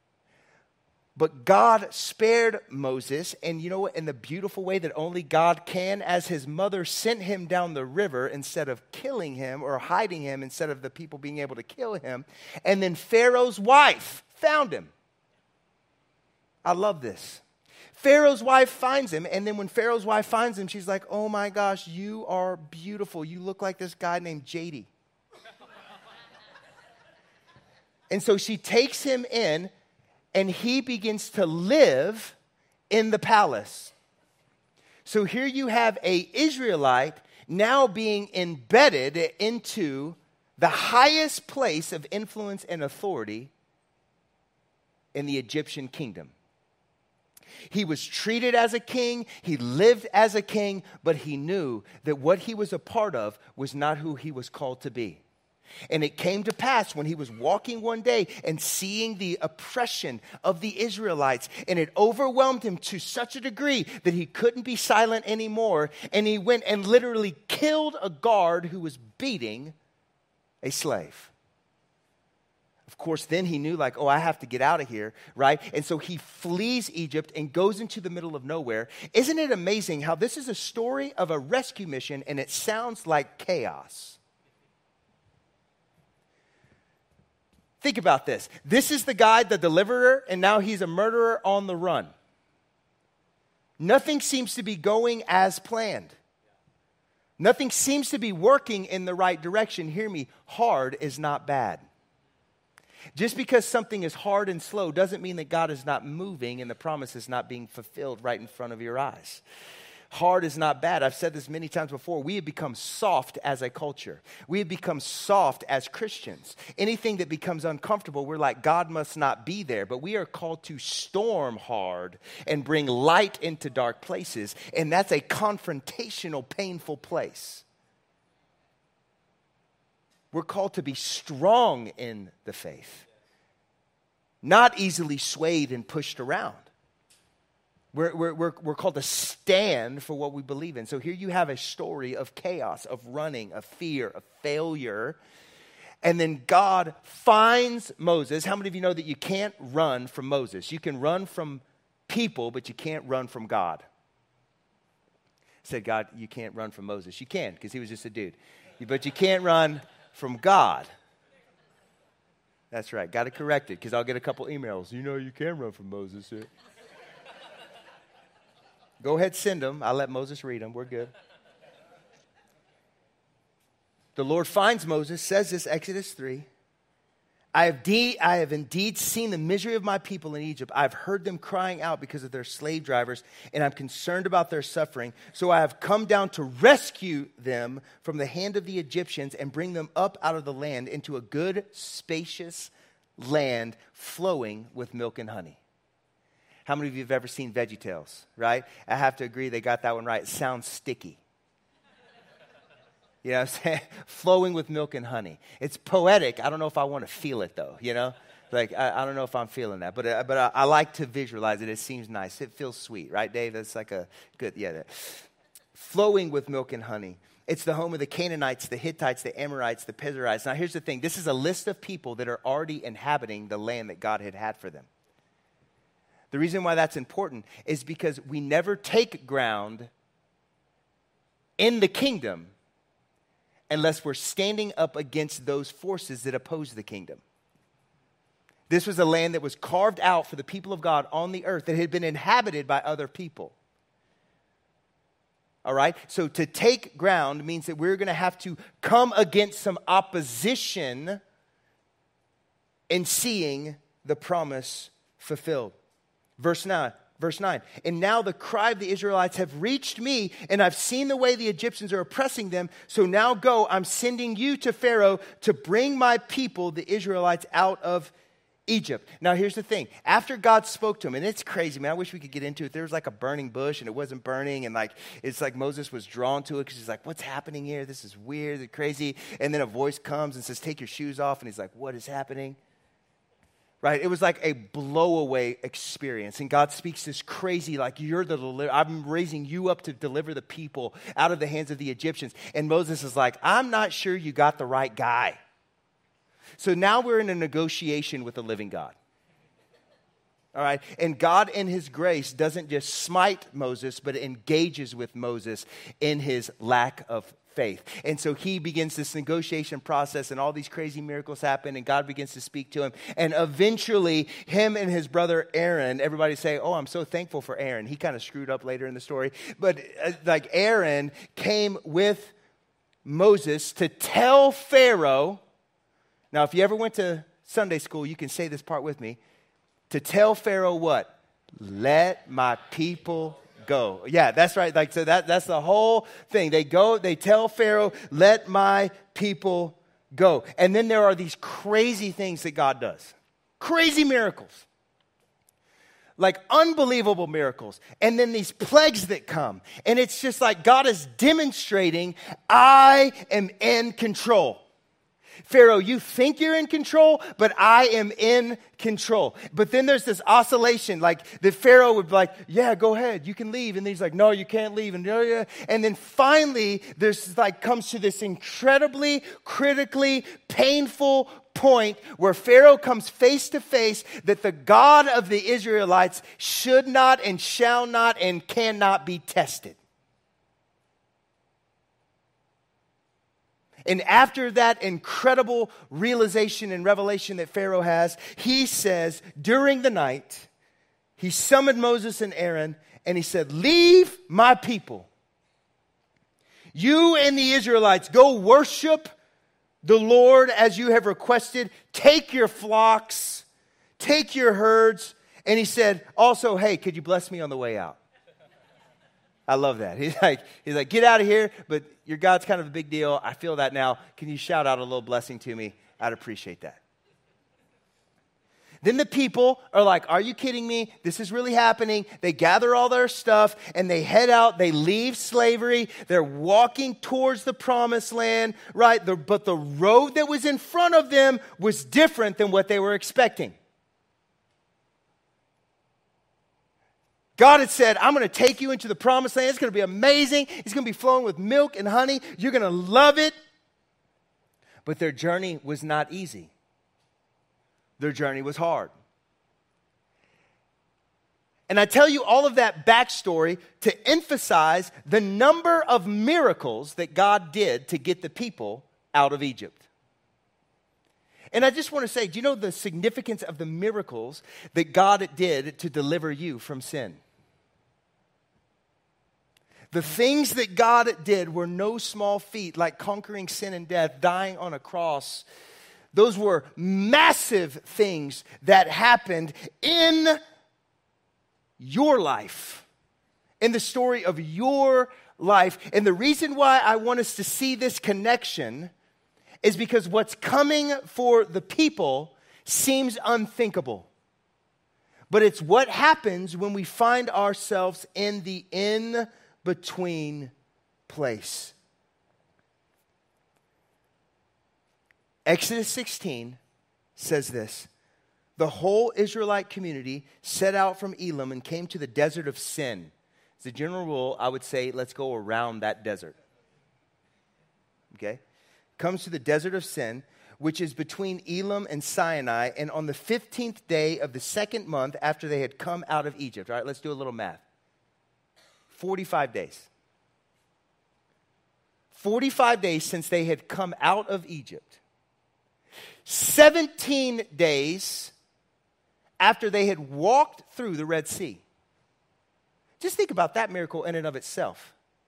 But God spared Moses, and you know what? In the beautiful way that only God can, as his mother sent him down the river instead of killing him or hiding him, instead of the people being able to kill him. And then Pharaoh's wife found him. I love this. Pharaoh's wife finds him, and then when Pharaoh's wife finds him, she's like, Oh my gosh, you are beautiful. You look like this guy named JD. and so she takes him in and he begins to live in the palace. So here you have a Israelite now being embedded into the highest place of influence and authority in the Egyptian kingdom. He was treated as a king, he lived as a king, but he knew that what he was a part of was not who he was called to be. And it came to pass when he was walking one day and seeing the oppression of the Israelites, and it overwhelmed him to such a degree that he couldn't be silent anymore. And he went and literally killed a guard who was beating a slave. Of course, then he knew, like, oh, I have to get out of here, right? And so he flees Egypt and goes into the middle of nowhere. Isn't it amazing how this is a story of a rescue mission and it sounds like chaos? Think about this. This is the guy, the deliverer, and now he's a murderer on the run. Nothing seems to be going as planned. Nothing seems to be working in the right direction. Hear me, hard is not bad. Just because something is hard and slow doesn't mean that God is not moving and the promise is not being fulfilled right in front of your eyes. Hard is not bad. I've said this many times before. We have become soft as a culture. We have become soft as Christians. Anything that becomes uncomfortable, we're like, God must not be there. But we are called to storm hard and bring light into dark places. And that's a confrontational, painful place. We're called to be strong in the faith, not easily swayed and pushed around. We're, we're, we're, we're, called to stand for what we believe in. So here you have a story of chaos, of running, of fear, of failure. And then God finds Moses. How many of you know that you can't run from Moses? You can run from people, but you can't run from God. I said, God, you can't run from Moses. You can, because he was just a dude. But you can't run from God. That's right. Got to correct it, because I'll get a couple emails. You know, you can run from Moses. Go ahead, send them. I'll let Moses read them. We're good. The Lord finds Moses, says this, Exodus 3. I have, de- I have indeed seen the misery of my people in Egypt. I've heard them crying out because of their slave drivers, and I'm concerned about their suffering. So I have come down to rescue them from the hand of the Egyptians and bring them up out of the land into a good, spacious land flowing with milk and honey. How many of you have ever seen Veggie Tales, right? I have to agree they got that one right. It sounds sticky. You know I'm saying? Flowing with milk and honey. It's poetic. I don't know if I want to feel it though, you know? Like, I, I don't know if I'm feeling that, but, uh, but I, I, like to visualize it. It seems nice. It feels sweet, right, Dave? That's like a good, yeah. That. Flowing with milk and honey. It's the home of the Canaanites, the Hittites, the Amorites, the Perizzites. Now, here's the thing this is a list of people that are already inhabiting the land that God had had for them. The reason why that's important is because we never take ground in the kingdom unless we're standing up against those forces that oppose the kingdom. This was a land that was carved out for the people of God on the earth that had been inhabited by other people. All right? So to take ground means that we're going to have to come against some opposition in seeing the promise fulfilled. Verse 9. Verse 9, and now the cry of the Israelites have reached me, and I've seen the way the Egyptians are oppressing them. So now go, I'm sending you to Pharaoh to bring my people, the Israelites, out of Egypt. Now, here's the thing. After God spoke to him, and it's crazy, man. I wish we could get into it. There was like a burning bush, and it wasn't burning, and like it's like Moses was drawn to it because he's like, "What's happening here? This is weird, and crazy." And then a voice comes and says, "Take your shoes off," and he's like, "What is happening?" Right? It was like a blowaway experience, and God speaks this crazy, like you're the deliver. I'm raising you up to deliver the people out of the hands of the Egyptians. And Moses is like, "I'm not sure you got the right guy." So now we're in a negotiation with the living God. All right. And God, in his grace, doesn't just smite Moses, but engages with Moses in his lack of faith. And so he begins this negotiation process, and all these crazy miracles happen, and God begins to speak to him. And eventually, him and his brother Aaron, everybody say, Oh, I'm so thankful for Aaron. He kind of screwed up later in the story. But uh, like Aaron came with Moses to tell Pharaoh now, if you ever went to Sunday school, you can say this part with me. To tell Pharaoh what? Let my people go. Yeah, that's right. Like so that that's the whole thing. They go, they tell Pharaoh, "Let my people go." And then there are these crazy things that God does. Crazy miracles. Like unbelievable miracles. And then these plagues that come. And it's just like God is demonstrating, I am in control. Pharaoh, you think you're in control, but I am in control. But then there's this oscillation, like the Pharaoh would be like, yeah, go ahead, you can leave. And then he's like, no, you can't leave. And, and then finally, there's like comes to this incredibly, critically painful point where Pharaoh comes face to face that the God of the Israelites should not and shall not and cannot be tested. And after that incredible realization and revelation that Pharaoh has, he says, during the night, he summoned Moses and Aaron and he said, Leave my people. You and the Israelites go worship the Lord as you have requested. Take your flocks, take your herds. And he said, Also, hey, could you bless me on the way out? I love that. He's like, he's like, get out of here, but your God's kind of a big deal. I feel that now. Can you shout out a little blessing to me? I'd appreciate that. Then the people are like, Are you kidding me? This is really happening. They gather all their stuff and they head out. They leave slavery. They're walking towards the promised land, right? But the road that was in front of them was different than what they were expecting. God had said, I'm going to take you into the promised land. It's going to be amazing. It's going to be flowing with milk and honey. You're going to love it. But their journey was not easy, their journey was hard. And I tell you all of that backstory to emphasize the number of miracles that God did to get the people out of Egypt. And I just want to say, do you know the significance of the miracles that God did to deliver you from sin? The things that God did were no small feat, like conquering sin and death, dying on a cross. Those were massive things that happened in your life, in the story of your life. And the reason why I want us to see this connection is because what's coming for the people seems unthinkable. But it's what happens when we find ourselves in the in between place. Exodus 16 says this The whole Israelite community set out from Elim and came to the desert of Sin. As a general rule, I would say let's go around that desert. Okay? Comes to the desert of Sin, which is between Elim and Sinai, and on the 15th day of the second month after they had come out of Egypt. All right, let's do a little math. 45 days. 45 days since they had come out of Egypt. 17 days after they had walked through the Red Sea. Just think about that miracle in and of itself.